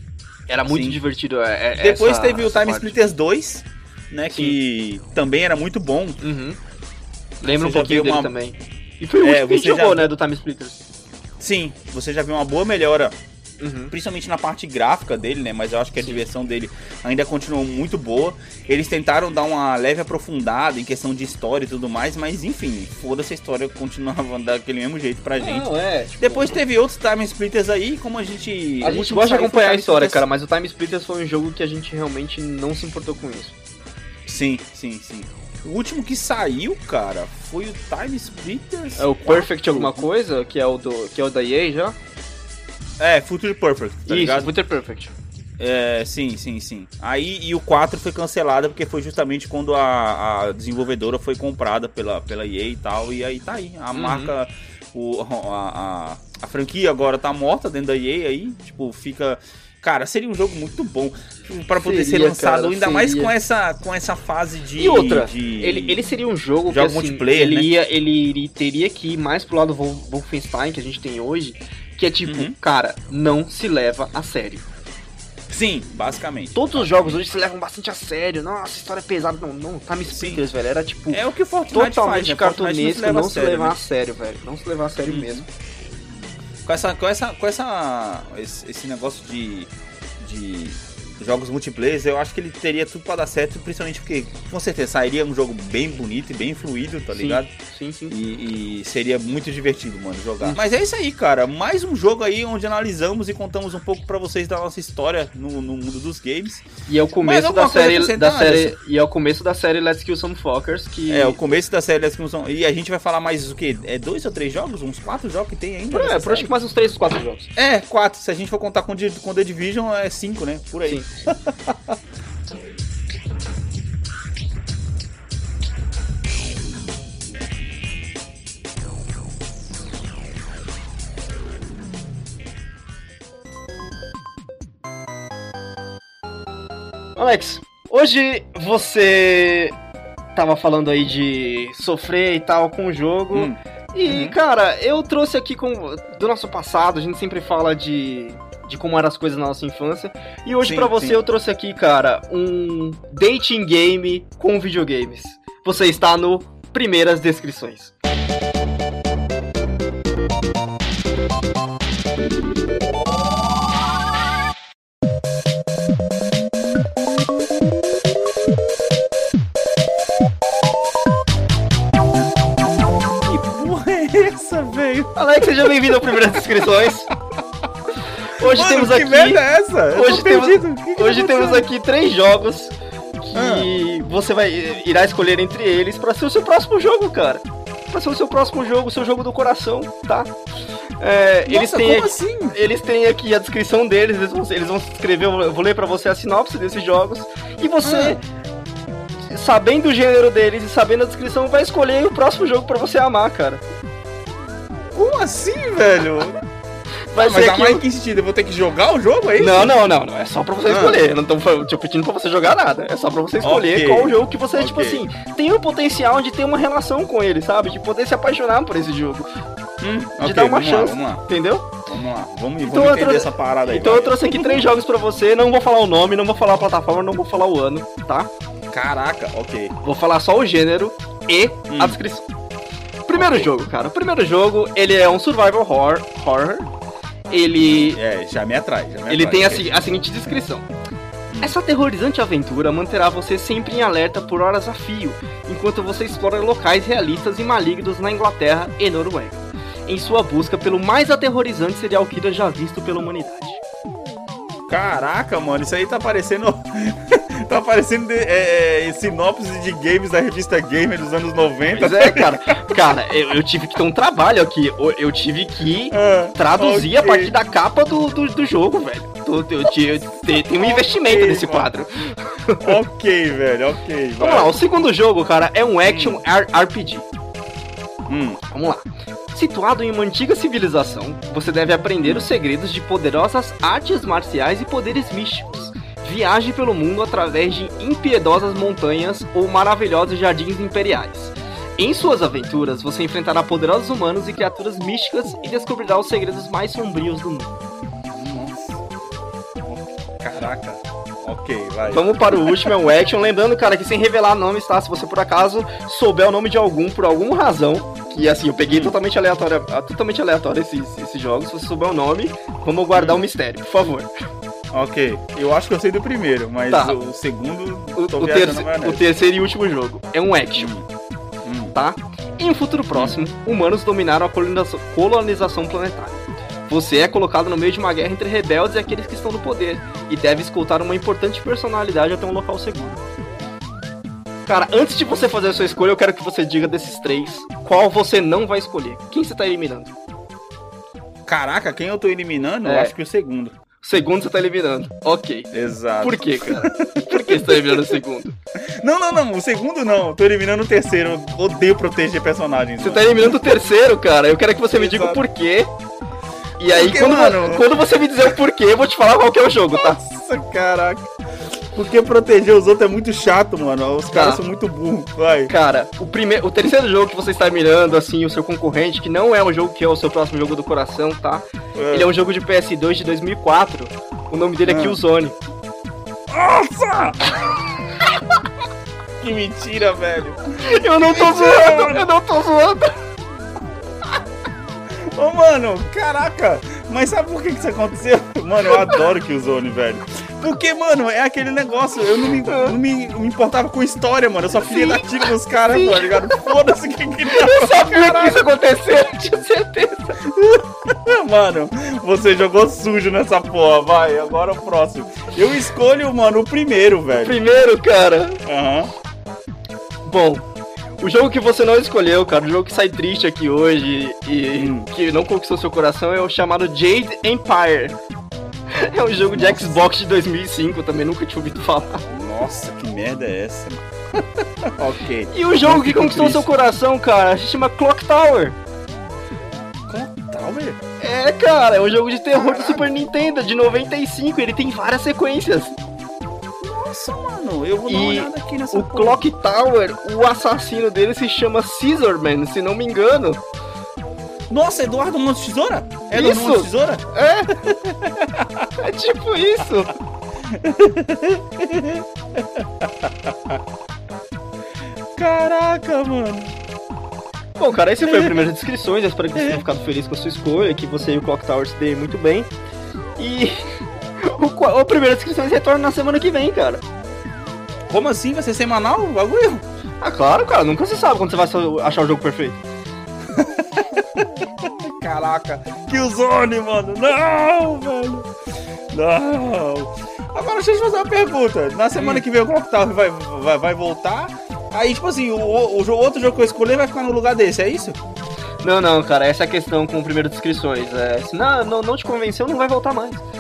Era muito Sim. divertido. É, é- Depois essa- teve o Time parte. Splitters 2, né? Que também era muito bom. Uhum. Lembra um já pouquinho dele uma- também. E foi o É, último que a gente já jogou, viu- né, do Time Splitters. Sim, você já viu uma boa melhora, Uhum. principalmente na parte gráfica dele, né? Mas eu acho que a diversão dele ainda continuou muito boa. Eles tentaram dar uma leve aprofundada em questão de história e tudo mais, mas enfim, foda-se a história continuava daquele mesmo jeito pra gente. Não, é, tipo, Depois teve outros Time Splitters aí, como a gente. A gente gosta de acompanhar a história, Splitters- cara, mas o Time Splitters foi um jogo que a gente realmente não se importou com isso. Sim, sim, sim. O último que saiu, cara, foi o Time Splitters. É o Perfect 4. alguma coisa, que é o do que é o da EA já? É, Future Perfect, tá Isso, ligado? Future Perfect. É, sim, sim, sim. Aí e o 4 foi cancelado porque foi justamente quando a, a desenvolvedora foi comprada pela, pela EA e tal. E aí tá aí. A Uhum. marca, o, a, a, a franquia agora tá morta dentro da EA aí. Tipo, fica. Cara, seria um jogo muito bom pra poder ser Seria, lançado, cara, ainda mais seria. com essa, com essa fase de. E outra, de- Ele, ele seria um jogo que assim, multiplayer, ele né? ia ele teria que ir mais pro lado do Wol- Wolfenstein que a gente tem hoje, que é tipo, Uhum. cara, não se leva a sério. Sim, basicamente. Todos os jogos hoje se levam bastante a sério. Nossa, história é pesada. Não, não, Time Splitters, velho, era tipo É o que o Fortnite totalmente faz, né? Fortnite cartunesco, não se, a sério, levar né? a sério, velho. Não se levar a sério Uhum. mesmo. Com essa, com essa, com essa, esse, esse negócio de, de jogos multiplayer, eu acho que ele teria tudo pra dar certo, principalmente porque, com certeza, sairia um jogo bem bonito e bem fluido, tá Sim. ligado? Sim, sim. E, e seria muito divertido, mano, jogar. Hum. Mas é isso aí, cara. Mais um jogo aí onde analisamos e contamos um pouco pra vocês da nossa história no, no mundo dos games. E é o começo da série, da série e é o começo da série Let's Kill Some Fuckers que É, o começo da série das são E a gente vai falar mais o quê? É dois ou três jogos? Uns quatro jogos que tem ainda? É, por acho que mais uns 3, 4 jogos. É, quatro. Se a gente for contar com, com The Division, é cinco, né? Por aí. Sim. Alex, hoje você tava falando aí de sofrer e tal com o jogo. Hum. E, Uhum. cara, eu trouxe aqui com do nosso passado, a gente sempre fala de, de como eram as coisas na nossa infância. E hoje pra você sim. eu trouxe aqui, cara, um dating game com videogames. Você está no Primeiras Descrições. Que porra é essa, velho? Alex, seja bem-vindo ao Primeiras Descrições. Hoje Mano, temos que aqui. merda é essa? Hoje temos- que que Hoje tá temos aqui três jogos que Ah. você vai irá escolher entre eles pra ser o seu próximo jogo, cara. Pra ser o seu próximo jogo, o seu jogo do coração, tá? É, eles Nossa, têm como aqui, assim? eles têm aqui a descrição deles, eles vão, eles vão escrever, eu vou ler pra você a sinopse desses jogos e você sabendo o gênero deles e sabendo a descrição, vai escolher o próximo jogo pra você amar, cara. Como assim, velho? Vai mas ser amar em aquilo... que sentido? Eu vou ter que jogar o jogo, é isso? Não, não, não, não. É só pra você Ah. escolher. Eu não tô te pedindo pra você jogar nada. É só pra você escolher Ok. qual jogo que você, tipo Ok. assim, tem o potencial de ter uma relação com ele, sabe? De poder se apaixonar por esse jogo. Hum, De ok, dar uma chance. Lá, vamos lá, Entendeu? vamos lá. Vamos, Então vamos entender trouxe- essa parada aí. Então vai. eu trouxe aqui três jogos pra você. Não vou falar o nome, não vou falar a plataforma, não vou falar o ano, tá? Caraca, ok. Vou falar só o gênero e Hum. a descrição. Primeiro jogo, cara. O primeiro jogo, ele é um survival horror. horror. Ele É, já me atrai. Já me Ele atrai, tem a, se- a seguinte descrição. Essa aterrorizante aventura manterá você sempre em alerta por horas a fio, enquanto você explora locais realistas e malignos na Inglaterra e Noruega, em sua busca pelo mais aterrorizante serial killer já visto pela humanidade. Caraca, mano, isso aí tá parecendo. Tá parecendo é, é, sinopse de games da revista Gamer dos anos 90. Pois é, cara. Cara, eu, eu tive que ter um trabalho aqui. Eu, tive que Ah, traduzir a ok. partir da capa do, do, do jogo, velho. Tem, um investimento Ok, nesse mano. quadro. Ok, velho, ok. Vamos lá, o segundo jogo, cara, é um action R- RPG. Hum, Vamos lá. Situado em uma antiga civilização, você deve aprender os segredos de poderosas artes marciais e poderes místicos. Viaje pelo mundo através de impiedosas montanhas ou maravilhosos jardins imperiais. Em suas aventuras, você enfrentará poderosos humanos e criaturas místicas e descobrirá os segredos mais sombrios do mundo. nossa. Caraca. Ok, vai. Vamos para o último, é um action. Lembrando, cara, que sem revelar nomes, tá? Se você por acaso souber o nome de algum, por alguma razão, que assim, eu peguei totalmente aleatório, totalmente aleatório esses, esses jogos, se você souber o nome, vamos guardar o mistério, por favor. Ok. Eu acho que eu sei do primeiro, mas Tá. o segundo. O, tô o viajando terce- na maionese. o terceiro e último jogo é um action, Hum, tá? Em um futuro próximo, humanos dominaram a colonização, colonização planetária. Você é colocado no meio de uma guerra entre rebeldes e aqueles que estão no poder, e deve escoltar uma importante personalidade até um local seguro. Cara, antes de você fazer a sua escolha, eu quero que você diga desses três qual você não vai escolher. Quem você tá eliminando? Caraca, quem eu tô eliminando? Eu É. acho que o segundo. Segundo você tá eliminando. Ok. Exato. Por quê, cara? Por que você tá eliminando o segundo? Não, não, não. O segundo não. Eu tô eliminando o terceiro. Eu odeio proteger personagens. Você mano. tá eliminando o terceiro, cara. Eu quero que você me diga o Exato. porquê. E aí, Porque, quando, mano- quando você me dizer o porquê, eu vou te falar qual que é o jogo, tá? Nossa, caraca. Porque proteger os outros é muito chato, mano. Os caras Tá. são muito burros. Vai. Cara, o, primeiro, o terceiro jogo que você está mirando, assim, o seu concorrente, que não é um jogo que é o seu próximo jogo do coração, tá? Ele é um jogo de PS2 de 2004. O nome dele é Ah. Killzone. Nossa! que mentira, velho. Eu não tô zoando, eu não tô zoando. Ô, mano, caraca. Mas sabe por que que isso aconteceu? Mano, eu adoro Killzone, velho. Porque, mano, é aquele negócio. Eu não me, não me, me importava com história, mano. Eu só queria Sim. dar tiro nos caras, tá ligado? Foda-se quem queria. Eu sabia que isso aconteceu, eu tinha certeza. Mano, você jogou sujo nessa porra, vai. Agora o próximo. Eu escolho, mano, o primeiro, velho. Primeiro, cara. Aham. Bom, o jogo que você não escolheu, cara, o jogo que sai triste aqui hoje e Hum. que não conquistou seu coração é o chamado Jade Empire. É um jogo de Xbox de 2005, eu também nunca tinha ouvido falar. Nossa, que merda é essa? ok. E o jogo que conquistou triste. seu coração, cara, se chama Clock Tower. Tower? É, cara, é um jogo de terror do Super Nintendo de 95, ele tem várias sequências. Nossa, mano, eu vou dar uma olhada aqui nessa O porra. Clock Tower, o assassino dele se chama Scissorman, se não me engano. Nossa, Eduardo de Tesoura? É do Isso. De Tesoura? É. É tipo isso. Caraca, mano. Bom, cara, esse foi a primeira descrições. Eu espero que você tenha ficado feliz com a sua escolha, que você e o Clock Tower se deem muito bem. E o, a primeira descrições retorna na semana que vem, cara. Como assim? Vai ser semanal o bagulho? Ah, claro, cara, nunca se sabe quando você vai achar o jogo perfeito. Caraca, Killzone, mano. Não, velho. Não. Agora deixa eu te fazer uma pergunta. Na semana que vem o Clock Tower vai, vai, vai voltar. Aí, tipo assim, o, o, o outro jogo que eu escolher vai ficar no lugar desse, é isso? Não, não, cara, essa é a questão com o primeiro descrições. É, se não, não, não te convenceu, não vai voltar mais.